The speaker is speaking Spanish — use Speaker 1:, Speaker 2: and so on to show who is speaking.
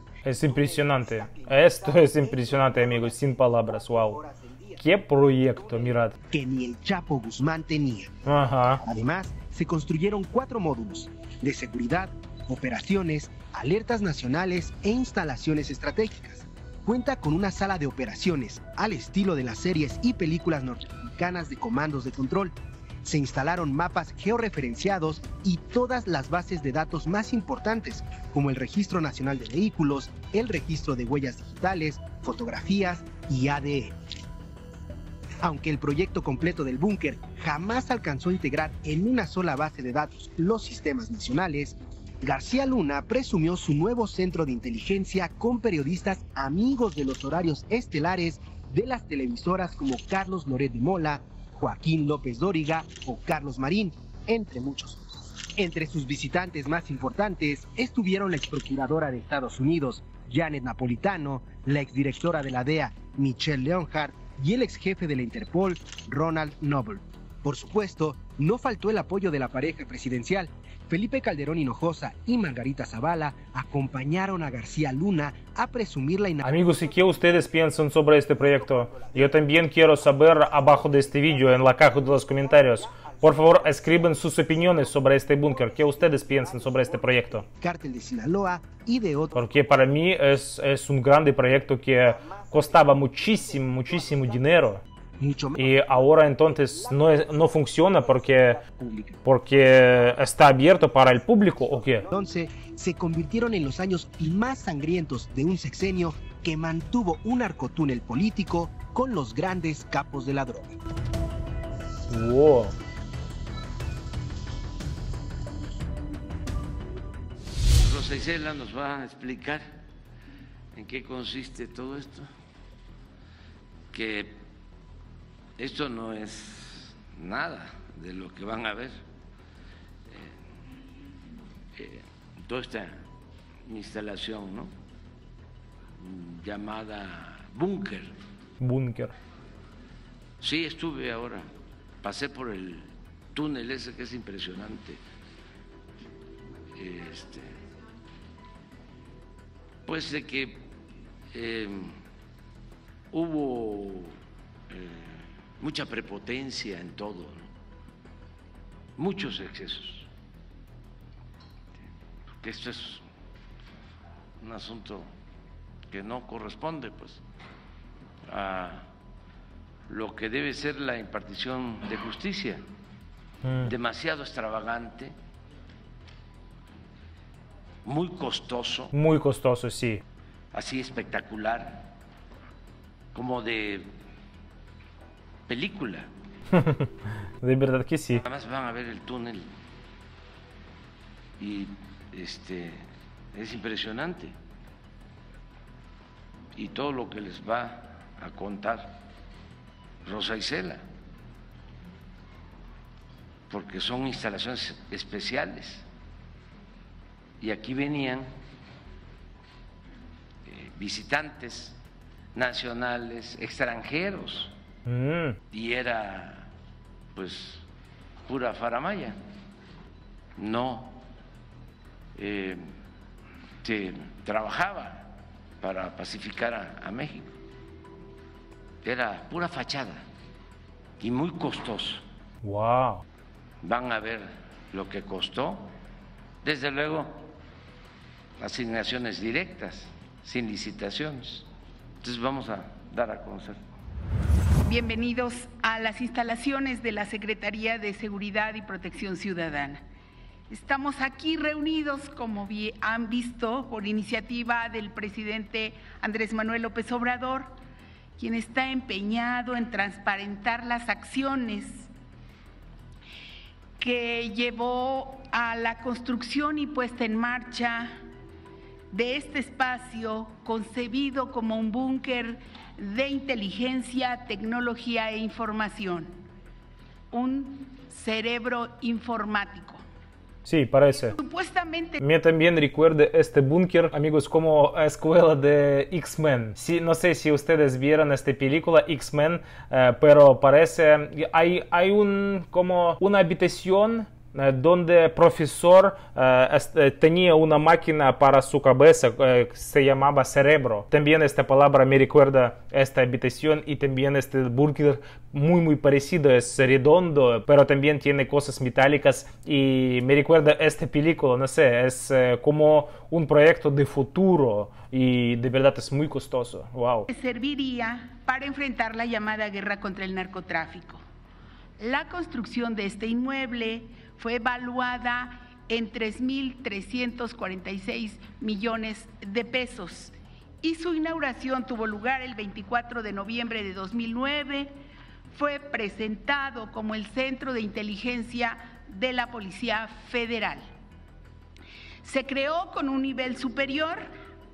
Speaker 1: Es impresionante. Esto es impresionante, amigos, sin palabras. Wow. Qué proyecto, mirad.
Speaker 2: que ni el Chapo Guzmán tenía.
Speaker 1: Ajá.
Speaker 2: Además, se construyeron cuatro módulos de seguridad, operaciones, alertas nacionales e instalaciones estratégicas. Cuenta con una sala de operaciones al estilo de las series y películas norteamericanas de comandos de control. Se instalaron mapas georreferenciados y todas las bases de datos más importantes, como el Registro Nacional de Vehículos, el Registro de Huellas Digitales, Fotografías y ADN. Aunque el proyecto completo del búnker jamás alcanzó a integrar en una sola base de datos los sistemas nacionales, García Luna presumió su nuevo centro de inteligencia con periodistas amigos de los horarios estelares de las televisoras como Carlos Loret de Mola, Joaquín López Dóriga o Carlos Marín, entre muchos. Entre sus visitantes más importantes estuvieron la ex procuradora de Estados Unidos, Janet Napolitano, la exdirectora de la DEA, Michelle Leonhardt, y el ex jefe de la Interpol, Ronald Noble. Por supuesto, no faltó el apoyo de la pareja presidencial. Felipe Calderón Hinojosa y Margarita Zavala acompañaron a García Luna a presumir la inauguración.
Speaker 1: Amigos, ¿y qué ustedes piensan sobre este proyecto? Yo también quiero saber abajo de este vídeo, en la caja de los comentarios. Por favor, escriban sus opiniones sobre este búnker. ¿Qué ustedes piensan sobre este proyecto?
Speaker 2: cártel de Sinaloa y de otros
Speaker 1: Porque para mí es, es un grande proyecto que costaba muchísimo, muchísimo dinero. Y ahora entonces no, es- no funciona porque, porque está abierto para el público o qué?
Speaker 2: Entonces, se convirtieron en los años más sangrientos de un sexenio que mantuvo un arcotúnel político con los grandes capos de la droga.
Speaker 1: Wow.
Speaker 3: Rosa Isela nos va a explicar en qué consiste todo esto, que esto no es nada de lo que van a ver. Eh, eh, toda esta instalación, ¿no? Llamada búnker.
Speaker 1: Búnker.
Speaker 3: Sí, estuve ahora, pasé por el túnel ese que es impresionante. Este, pues de que eh, hubo eh, mucha prepotencia en todo, muchos excesos, porque esto es un asunto que no corresponde pues a lo que debe ser la impartición de justicia, mm. demasiado extravagante, muy costoso.
Speaker 1: Muy costoso, sí.
Speaker 3: Así espectacular, como de película.
Speaker 1: de verdad que sí.
Speaker 3: Además van a ver el túnel y este es impresionante. Y todo lo que les va a contar Rosa Isela, porque son instalaciones especiales. Y aquí venían eh, visitantes nacionales, extranjeros, mm. y era pues pura faramaya. No eh, se trabajaba para pacificar a México era pura fachada y muy costoso.
Speaker 1: Wow.
Speaker 3: Van a ver lo que costó. Desde luego, asignaciones directas, sin licitaciones. Entonces vamos a dar a conocer.
Speaker 4: Bienvenidos a las instalaciones de la Secretaría de Seguridad y Protección Ciudadana. Estamos aquí reunidos, como han visto, por iniciativa del presidente Andrés Manuel López Obrador, quien está empeñado en transparentar las acciones que llevó a la construcción y puesta en marcha de este espacio concebido como un búnker de inteligencia, tecnología e información, un cerebro informático
Speaker 1: Sí, parece.
Speaker 4: Supuestamente.
Speaker 1: Me también recuerda este búnker, amigos, como escuela de X-Men. Sí, no sé si ustedes vieron esta película X-Men, eh, pero parece hay hay un como una habitación donde profesor uh, tenía una máquina para su cabeza, se llamaba cerebro. También esta palabra me recuerda esta habitación y también este búnker muy muy parecido, es redondo, pero también tiene cosas metálicas y me recuerda esta película, no sé, es como un proyecto de futuro y de verdad es muy costoso. Wow.
Speaker 4: Serviría para enfrentar la llamada guerra contra el narcotráfico. La construcción de este inmueble fue evaluada en 3.346 millones de pesos y su inauguración tuvo lugar el 24 de noviembre de 2009. Fue presentado como el Centro de Inteligencia de la Policía Federal. Se creó con un nivel superior